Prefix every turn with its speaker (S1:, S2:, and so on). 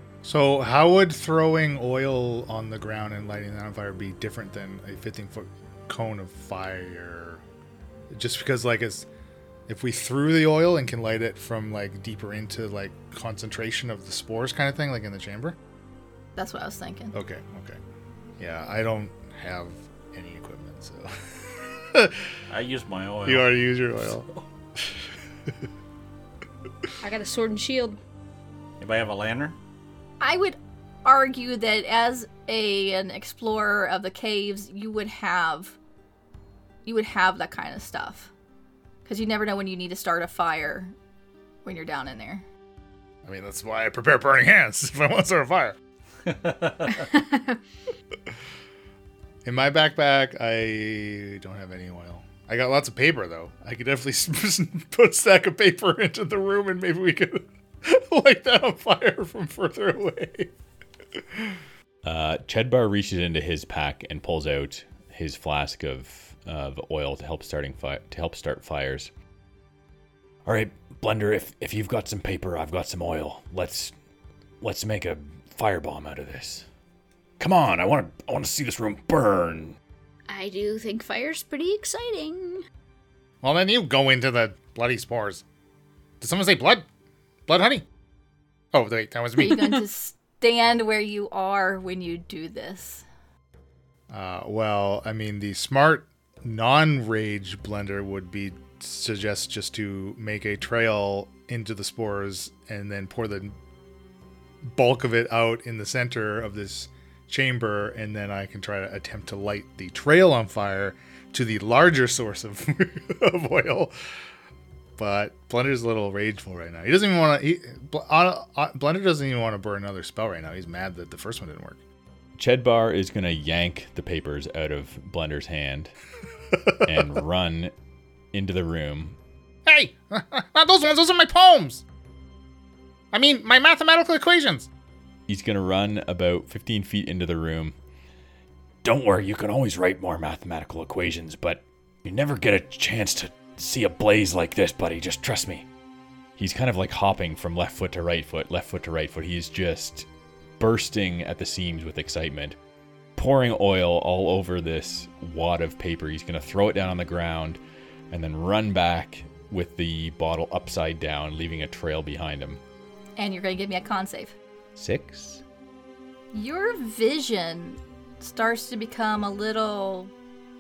S1: So, how would throwing oil on the ground and lighting that on fire be different than a 15 foot cone of fire? Just because, like, it's if we threw the oil and can light it from like deeper into like concentration of the spores kind of thing, like in the chamber.
S2: That's what I was thinking.
S1: Okay, okay, yeah, I don't have any equipment, so
S3: I used my oil.
S1: you already use your oil.
S4: I got a sword and shield.
S3: Anybody have a lantern?
S2: I would argue that as a an explorer of the caves, you would have you would have that kind of stuff because you never know when you need to start a fire when you're down in there.
S1: I mean, that's why I prepare burning hands if I want to start a fire. In my backpack, I don't have any oil. I got lots of paper though. I could definitely put a stack of paper into the room and maybe we could light that on fire from further away.
S5: Uh, Chedbar reaches into his pack and pulls out his flask of of oil to help starting fi- to help start fires. All right, Blender, if if you've got some paper, I've got some oil. Let's let's make a firebomb out of this. Come on, I want to I want to see this room burn.
S4: I do think fire's pretty exciting.
S1: Well, then you go into the bloody spores. Did someone say blood? Blood honey? Oh, wait, that was
S2: Are you
S1: me.
S2: going to stand where you are when you do this?
S1: Uh, well, I mean, the smart non-rage blender would be suggest just to make a trail into the spores and then pour the bulk of it out in the center of this chamber, and then I can try to attempt to light the trail on fire to the larger source of, of oil. But Blender's a little rageful right now. He doesn't even want to. Blender doesn't even want to burn another spell right now. He's mad that the first one didn't work.
S5: Chedbar is going to yank the papers out of Blender's hand and run into the room.
S1: Hey, not those ones. Those are my poems. I mean, my mathematical equations.
S5: He's going to run about 15 feet into the room. Don't worry, you can always write more mathematical equations, but you never get a chance to see a blaze like this, buddy. Just trust me. He's kind of like hopping from left foot to right foot, left foot to right foot. He's just bursting at the seams with excitement, pouring oil all over this wad of paper. He's going to throw it down on the ground and then run back with the bottle upside down, leaving a trail behind him.
S2: And you're going to give me a con save.
S5: Six?
S2: Your vision starts to become a little